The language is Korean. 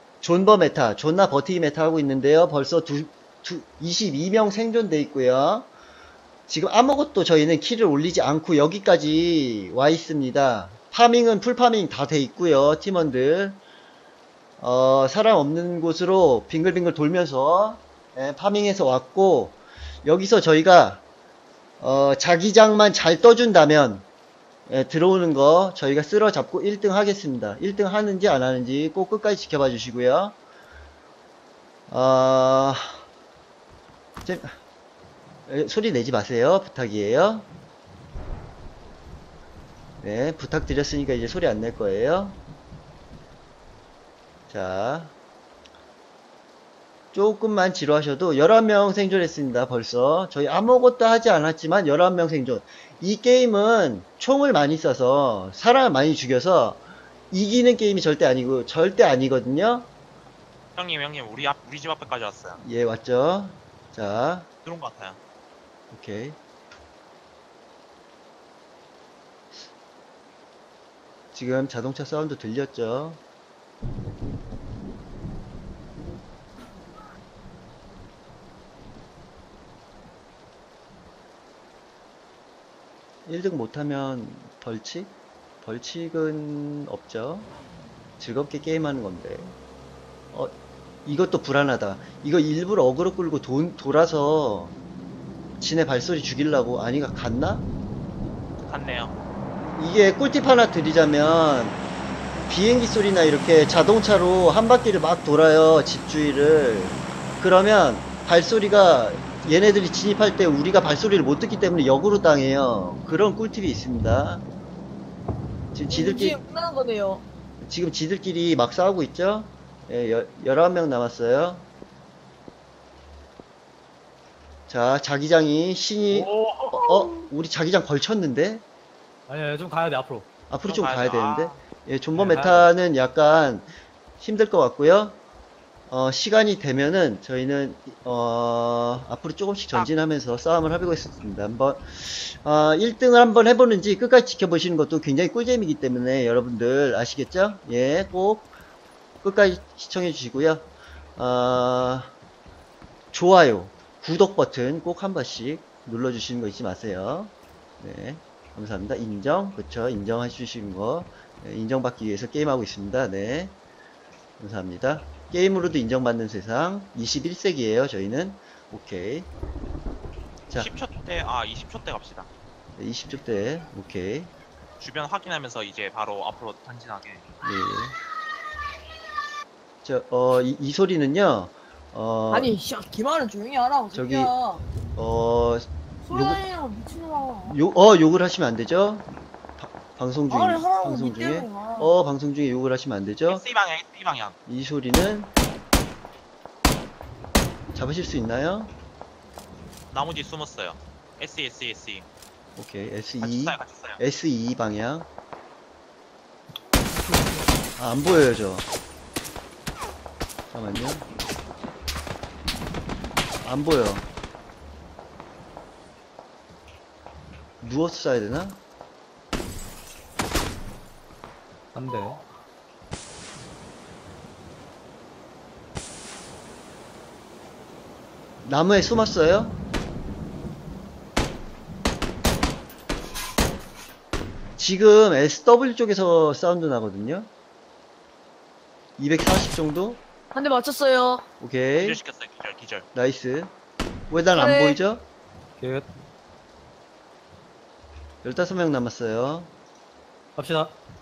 존버 메타, 존나 버티기 메타 하고 있는데요. 벌써 두, 두, 22명 생존돼 있고요. 지금 아무것도 저희는 키를 올리지 않고 여기까지 와 있습니다. 파밍은 풀파밍 다 돼 있고요. 팀원들. 어, 사람 없는 곳으로 빙글빙글 돌면서 예, 파밍해서 왔고 여기서 저희가 어, 자기장만 잘 떠준다면 예, 들어오는 거 저희가 쓸어 잡고 1등 하겠습니다. 1등 하는지 안 하는지 꼭 끝까지 지켜봐 주시고요. 어, 제- 에, 소리 내지 마세요. 부탁이에요. 네, 부탁드렸으니까 이제 소리 안 낼 거예요. 자, 조금만 지루하셔도 11명 생존했습니다. 벌써. 저희 아무것도 하지 않았지만 11명 생존. 이 게임은 총을 많이 쏴서 사람을 많이 죽여서 이기는 게임이 절대 아니고 절대 아니거든요. 형님 형님 우리 앞 우리 집 앞에까지 왔어요. 예, 왔죠? 자, 들어온 것 같아요. 오케이. 지금 자동차 사운드 들렸죠? 일등 못하면 벌칙? 벌칙은 없죠. 즐겁게 게임하는 건데. 어, 이것도 불안하다. 이거 일부러 어그로 끌고 돈, 돌아서 지네 발소리 죽이려고 아니가 갔나? 갔네요. 이게 꿀팁 하나 드리자면 비행기 소리나 이렇게 자동차로 한 바퀴를 막 돌아요 집 주위를 그러면 발소리가 얘네들이 진입할 때 우리가 발소리를 못 듣기 때문에 역으로 당해요 그런 꿀팁이 있습니다 지금 지들끼리 끝나는 거네요. 지금 지들끼리 막 싸우고 있죠 예, 여, 11명 남았어요 자 자기장이 신이 오. 어, 어? 우리 자기장 걸쳤는데 아니야 좀 가야 돼 앞으로. 앞으로 좀 가야 가야 돼. 되는데 아. 예, 존버 네, 메타는 약간 힘들 것 같고요. 어, 시간이 되면은 저희는 어, 앞으로 조금씩 전진하면서 싸움을 해보고 있습니다. 한번 어, 1등을 한번 해보는지 끝까지 지켜보시는 것도 굉장히 꿀잼이기 때문에 여러분들 아시겠죠? 예, 꼭 끝까지 시청해 주시고요. 어, 좋아요, 구독 버튼 꼭 한 번씩 눌러주시는 거 잊지 마세요. 네, 감사합니다. 인정, 그쵸? 인정해 주시는 거 네, 인정받기 위해서 게임하고 있습니다. 네. 감사합니다. 게임으로도 인정받는 세상 21세기에요. 저희는 오케이. 자. 10초 때, 아 20초 때 갑시다. 네, 20초 때 오케이. 주변 확인하면서 이제 바로 앞으로 단진하게. 네. 저, 어, 이, 이 소리는요. 어, 아니, 씨, 기만은 조용히 하라고. 저기, 새끼야. 어, 소리나요, 미친놈아. 욕, 어, 욕을 하시면 안 되죠? 바- 방송 중에, 아니, 하라고, 방송 니 중에. 어, 방송 중에 욕을 하시면 안 되죠? S 방향, S 방향. 이 소리는 잡으실 수 있나요? 나무 뒤 숨었어요. S S S E. 오케이, 같이 SE. 써요, 같이 써요. SE 방향. 아, 안 보여요, 저. 잠깐만요. 안 보여. 누워서 쏴야 되나? 안 돼. 나무에 숨었어요? 지금 SW 쪽에서 사운드 나거든요? 240 정도? 한 대 맞췄어요. 오케이. 기절 시켰어요, 기절, 기절. 나이스. 왜 난안 그래. 보이죠? 끝. 15명 남았어요. 갑시다.